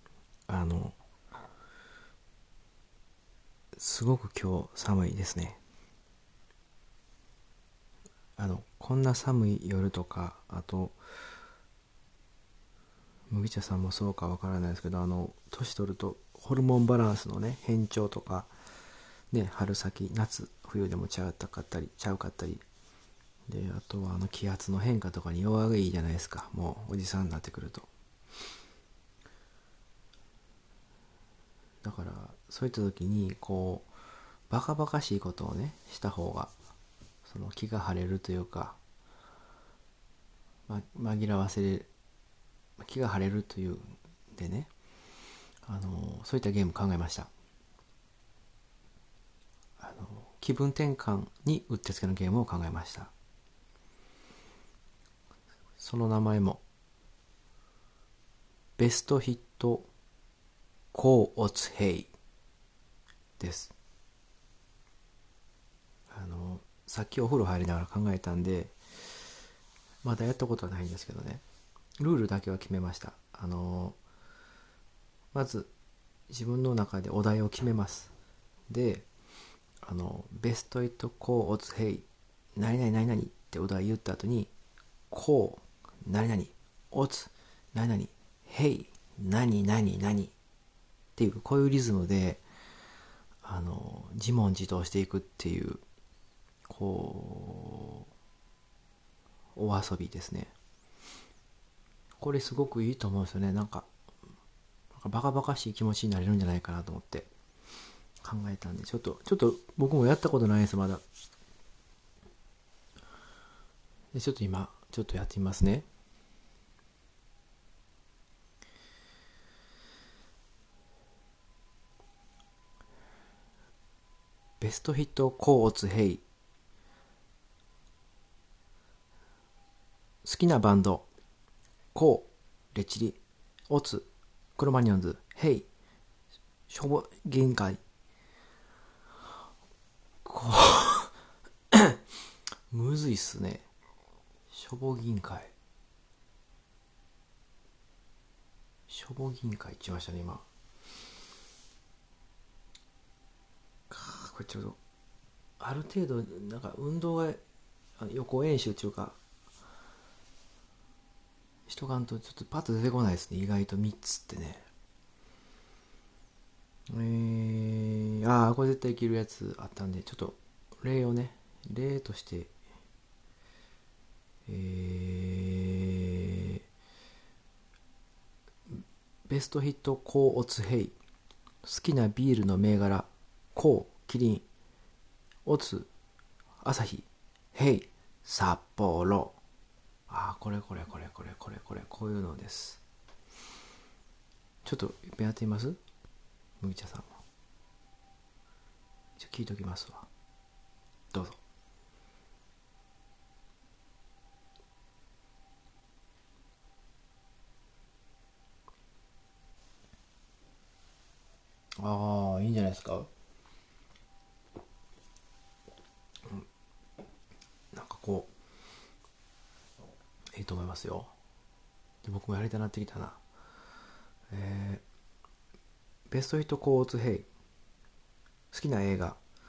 あのすごく今日寒いですね。あのこんな寒い夜とかあと麦茶さんもそうかわからないですけどあの年取るとホルモンバランスのね変調とかね春先夏冬でもちゃうかったりちゃうかったりであとはあの気圧の変化とかに弱いじゃないですか。もうおじさんになってくると。だからそういった時にこうバカバカしいことをねした方がその気が晴れるというか、ま、紛らわせる気が晴れるというでねあのそういったゲーム考えました。あの気分転換にうってつけのゲームを考えました。その名前も。ベストヒットコーオツヘイです。あのさっきお風呂入りながら考えたんでまだやったことはないんですけどね。ルールだけは決めました。あのまず自分の中でお題を決めます。であのベストイットコーオツヘイ何々何々ってお題言った後にこう何々オツ何々ヘイ何々何っていうこういうリズムであの自問自答していくっていうこうお遊びですね。これすごくいいと思うんですよね。なんかなんかバカバカしい気持ちになれるんじゃないかなと思って考えたんでちょっとちょっと僕もやったことないですまだ。でちょっと今ちょっとやってみますね。ストヒットコーツヘイ好きなバンド。コーレチリオツクロマニオンズヘイしょぼ限界。こう むずいっすね。しょぼ銀会しょぼ銀会って言いましたね今。これちょうど。ある程度なんか運動が予行演習っていうかしとかんとちょっとパッと出てこないですね。意外と3つってね。えー、ああこれ絶対いけるやつあったんでちょっと例をね例としてえー、ベストヒットコーオツヘイ。好きなビールの銘柄コー。キリンオツ朝日ヘイ札幌ああこれこれこれこれこれこれこういうのです。ちょっとやってみます？麦茶さん。もじゃ聞いときますわ。どうぞ。ああいいんじゃないですか、うん、なんかこういいと思いますよ。僕もやりたなってきたな。えー、ベストヒットコーツヘイ。好きな映画。